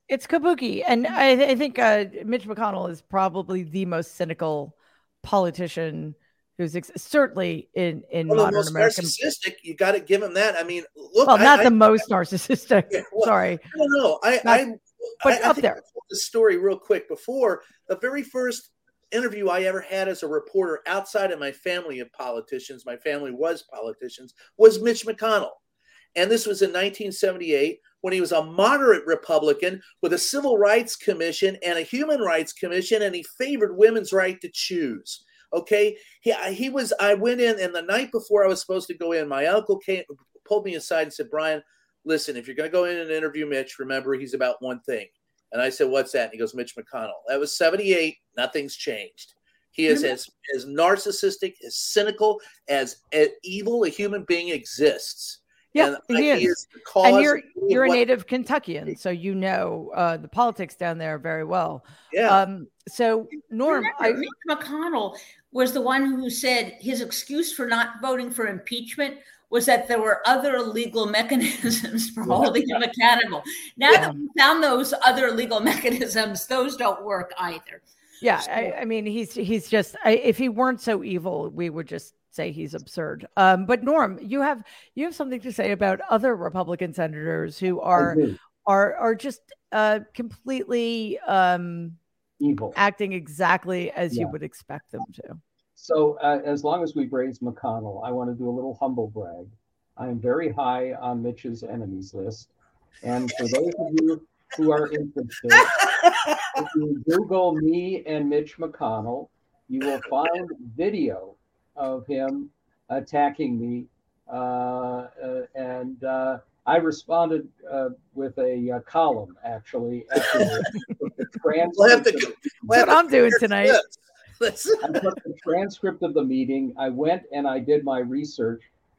It's kabuki, and I, I think uh, Mitch McConnell is probably the most cynical politician who's ex- certainly in in One of the modern most American. narcissistic. You got to give him that. I mean, look, Well, not I, the most narcissistic. Yeah, well, Sorry, I don't. I, Not- I, but I, I up there. I this story real quick before the very first interview I ever had as a reporter outside of my family of politicians. My family was politicians. Was Mitch McConnell, and this was in 1978 when he was a moderate Republican with a civil rights commission and a human rights commission, and he favored women's right to choose. Okay, he he was. I went in, and the night before I was supposed to go in, my uncle came, pulled me aside, and said, "Brian, listen, if you're going to go in and interview Mitch, remember he's about one thing." And I said, "What's that?" And he goes, "Mitch McConnell." That was '78. Nothing's changed. He is mm-hmm. as as narcissistic, as cynical, as, as evil a human being exists. Yeah, and he is. and you're you're a native Kentuckian, so you know uh, the politics down there very well. Yeah, Um, so Norm, Remember, I, Mitch McConnell was the one who said his excuse for not voting for impeachment was that there were other legal mechanisms for holding him accountable. Now that we found those other legal mechanisms, those don't work either. yeah, I, I mean he's he's just I, if he weren't so evil, we would just say he's absurd. Um, but Norm, you have you have something to say about other Republican senators who are are are just uh, completely um, evil. acting exactly as you would expect them to. So uh, as long as we've raised McConnell, I want to do a little humble brag. I am very high on Mitch's enemies list. And for those of you who are interested, if you Google me and Mitch McConnell, you will find video of him attacking me. Uh, uh, and uh, I responded uh, with a, uh, column, actually. We'll have to, we'll what I'm doing tonight. I took the transcript of the meeting. I went and I did my research,